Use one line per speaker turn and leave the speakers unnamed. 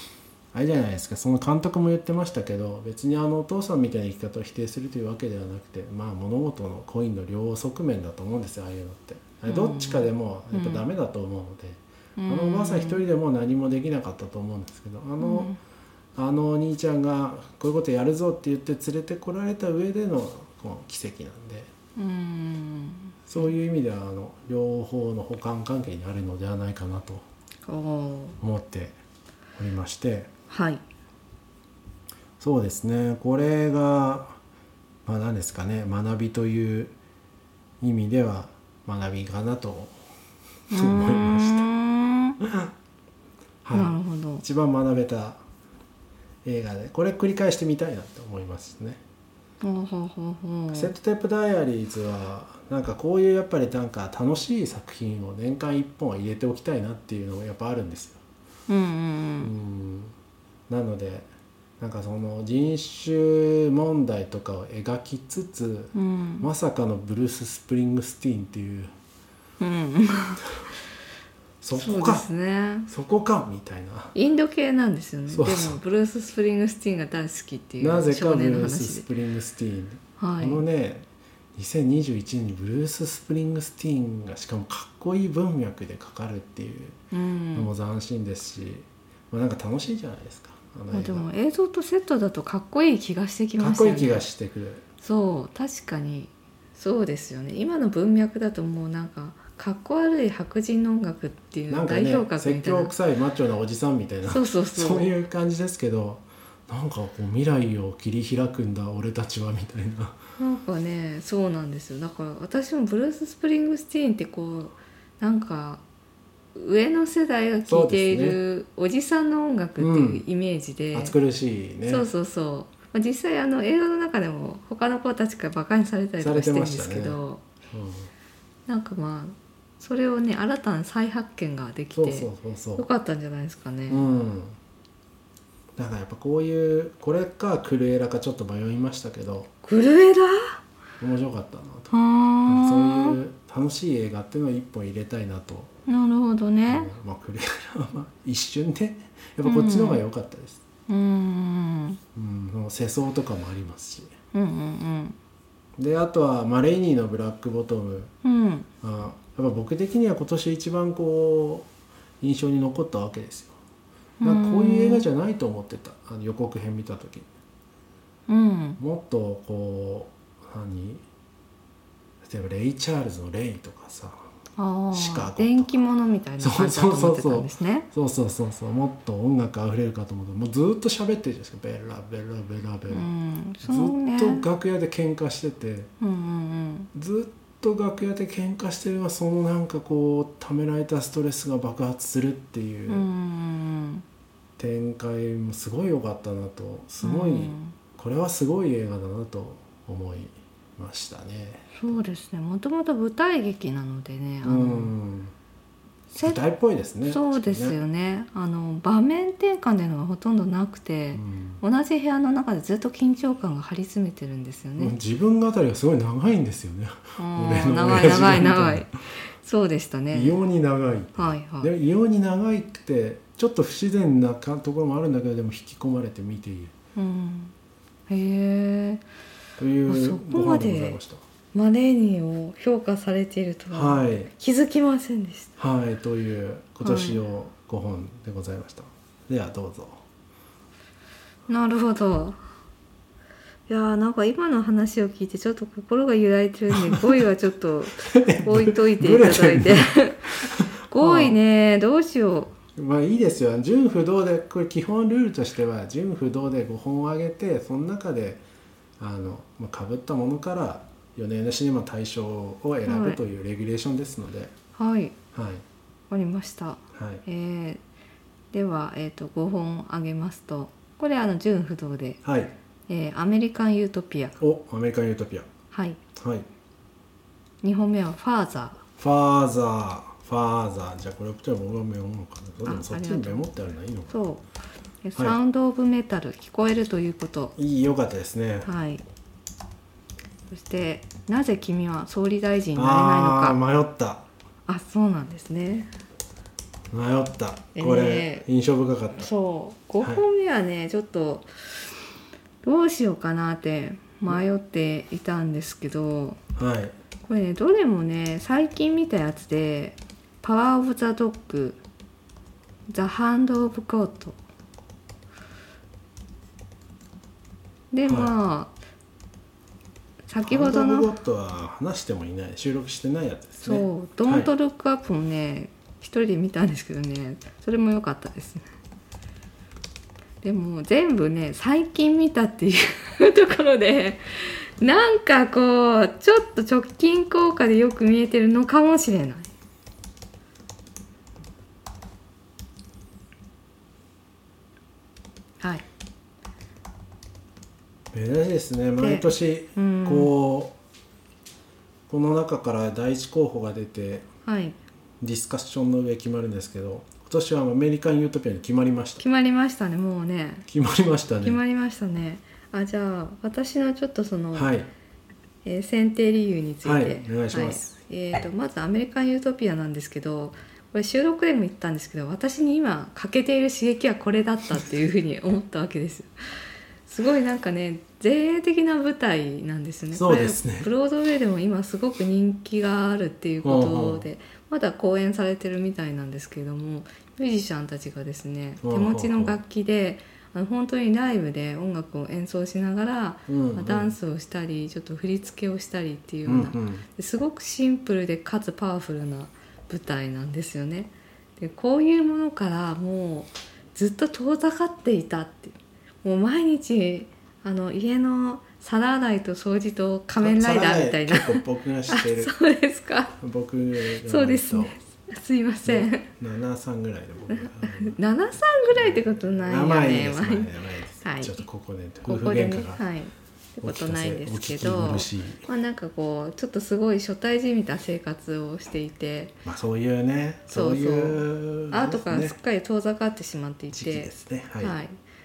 あれじゃないですかその監督も言ってましたけど別にあのお父さんみたいな生き方を否定するというわけではなくてまあ物事のコインの両側面だと思うんですよああいうのって。あれどっちかでもやっぱダメだと思うので。
う
あのおばあさん一人でも何もできなかったと思うんですけどあ
あ
の,、あのお兄ちゃんがこういうことやるぞって言って連れてこられた上でのこの奇跡なんで
うんうん
そういう意味ではあの両方の補完関係にあるのではないかなと
おー
思っておりまして
はい
そうですねこれが、まあ、何ですかね学びという意味では学びかなと思いました。
た
はい
なるほど
一番学べた映画でこれ繰り返してみたいなって思いますね。
ほうほうほうほう
カセットテープダイアリーズはなんかこういうやっぱりなんか楽しい作品を年間1本は入れておきたいなっていうのもやっぱあるんですよ。
うんうん
う
うん
んなのでなんかその人種問題とかを描きつつ
うん
まさかのブルース・スプリングスティーンっていう
うん、
そ
そ
こ
う
か
ですね
そこかみたいな。
インド系なんですよね
そうそう
でもブルース・スプリングスティーンが大好きってい
なぜ
う
か
少
ブ
年の
ルース・
話
ス
で
プリングスティーン
はい
このね2021年にブルース・スプリングスティーンがしかもかっこいい文脈でかかるっていう
う
の
ん
も斬新ですし、まあ、なんか楽しいじゃないですかあの
まあ
映
で
画
も映像とセットだとかっこいい気がしてき
か
ま
っ
した
こ
よ
い
ね
い気がしてくる
そう確かにそうですよね今の文脈だともうなんかかっこ悪い白人の音楽っていう
なんか
代
ね
表格
説
みたいな
教臭いマッチョなおじさんみたいな
そうそうそう
そういう感じですけどなんかこう未来を切り開くんだ俺たちはみたいな
なんかねそうなんですよだから私もブルース・スプリングスティーンってこうなんか上の世代が聴いてい
そう
るおじさんの音楽っていうイメージで、
暑苦しいね
そうそうそうまあ実際あの映画の中でも他の子たちからバカにされたりとかしてるんですけ
されてま
ど、
うん
なんかまあそれをね新たな再発見ができ
そう
て
そうそうそう
よかったんじゃないですかね。
うん、だからやっぱこういうこれかクルエラかちょっと迷いましたけど
クルエラ
面白かったなと
あ
そう
う
いう楽しい映画っていうのを一本入れたいなと、
なるほどね。
うんまあ、クルエラはまあ一瞬でやっぱこっちの方が良かったです、
うーん
うんもう世相とかもありますし
うんうん
であとはマレーニーの「ブラックボトム
うんうん」
あやっぱ僕的には今年一番こう印象に残ったわけですよなんかこういう映画じゃないと思ってたあの予告編見た時
うん
もっとこう何例えばレイ・チャールズの「レイ」とかさ
あ
シカゴと
あ
か
電気物みたいな感じだと思ってたんですね
そうそうそうそうもっと音楽あふれるかと思うけどもうずっと喋ってるじゃないですかベラベラベラベラ、
うん
ず
そのね
っと楽屋で喧嘩してて
うんうん
ずっと楽屋で喧嘩してればそのなんかこうためられたストレスが爆発するって
う
い
んうんう
うん展開もすごい良かったなとすごい、
うん
これはすごい映画だなと思いましたね。
そうですねもともと舞台劇なのでねあ
う
の、
ん、
セ
舞台っぽいですね。
そうですよねあの場面転換でのはほとんどなくて
確かにね、
同じ部屋の中でずっと緊張感が張り詰めてるんですよ
うん
ね、
自分語りがすごい長いんですよね。
あ
俺の
ー長
親
い
父みた
長
い
い
な
長いそうでした
異
ね
様に長い。
はいはい
でも異様に長いくてちょっと不自然なかところもあるんだけどでも引き込まれて見ている
うん、へえ
とい
あ
う
そ
ご
こ
飯
まで
でございました。
マレーニを評価されているとは
はい
気づきませんでした、
はいという今年の5本でございました。ではどうぞ。
なるほどいやーなんか今の話を聞いてちょっと心が揺らいでる んで5位はちょっと置いといていただい
ぶれて
て5位 ねどうしよ
まあいいですよ純不動でこれ基本ルールとしては純不動で5本上げてその中であのかぶったものから4年のシネマ対象を選ぶというレギュレーションですので、
うはい終
はい
わりました
はい
えーでは、えー、と5本あげますとこれあの純不動で、
はい、
えーアメリカン・ユートピア」
おアメリカン・ユートピア
はい、
はい
2本目は「ファーザ
ファーザーファーザーじゃあこれじゃあ僕がメモのかなそれでも
あ
そっちにメモってあるのはいいの
ー」
か
そうえ「サウンド・オブ・メタル」聞こえるということ」
いいよかったですね
はい、そして「なぜ君は総理大臣になれ
ああ
ないのか
迷った」
あそうなんですね
迷ったこれ
え
印象深かった、
そう5本目はね、ちょっとどうしようかなって迷っていたんですけど
はい
これねどれもね最近見たやつで「パワー・オブ・ザ・ドッグ」「ザ・ハンド・オブ・コート」で
はい
まあ、先ほど
ハンドオブ
の
ゴッドは話してもいない収録してないやつです
そう
ね
「ドント・ルック・アップ」もね一人で見たんですけどねそれも良かったですねでも全部ね最近見たっていうところでなんかこうちょっと直近効果でよく見えてるのかもしれないはい
珍しいですね毎年
うん
こう、この中から第一候補が出て
はい
ディスカッションの上決まるんですけど今年はアメリカン・ユートピアに決まりました
決まりましたねもうね
決まりました
決
ね
まりましたねあじゃあ私のちょっとその、
はい
えー選定理由について、
はいお願いします
はいえー、とまず「アメリカン・ユートピア」なんですけどこれ収録でも言ったんですけど私に今欠けている刺激はこれだったっていうふうに思ったわけですよすごいなんかね前衛的な舞台なんですよね
そうですね
これブロードウェイでも今すごく人気があるっていうことでまだ公演されてるみたいなんですけれどもミュージシャンたちがですね
ほ
手
うほうほう
持ちの楽器であの本当にライブで音楽を演奏しながら
うんうん
まあダンスをしたりちょっと振り付けをしたりっていうよ
う
うんな、ですごくシンプルでかつパワフルな舞台なんですよね。でこういうものからもうずっと遠ざかっていたってもう毎日あの家の皿洗いと掃除と
うん
仮面ライダーみたいな
さらに結構僕が知ってる
あ そうですか
僕が割と
そうですねすいません、
73ぐらいの僕が
7歳ぐらいってことないよ
甘い
ね
です甘いです
はい
ちょっとここで
こ
夫婦
こ
喧
でね
嘩が
はいって
お
こ
聞
と
か
ない
せ
んですけ
お聞き
ど
苦しい
まあなんかこうちょっとすごい初対じみた生活をしていて
まあそういうね
そう
そう
そう
いう
アートから
ね
すっかり遠ざかってしまってい
時期
て、
ですねは、
はいい
はい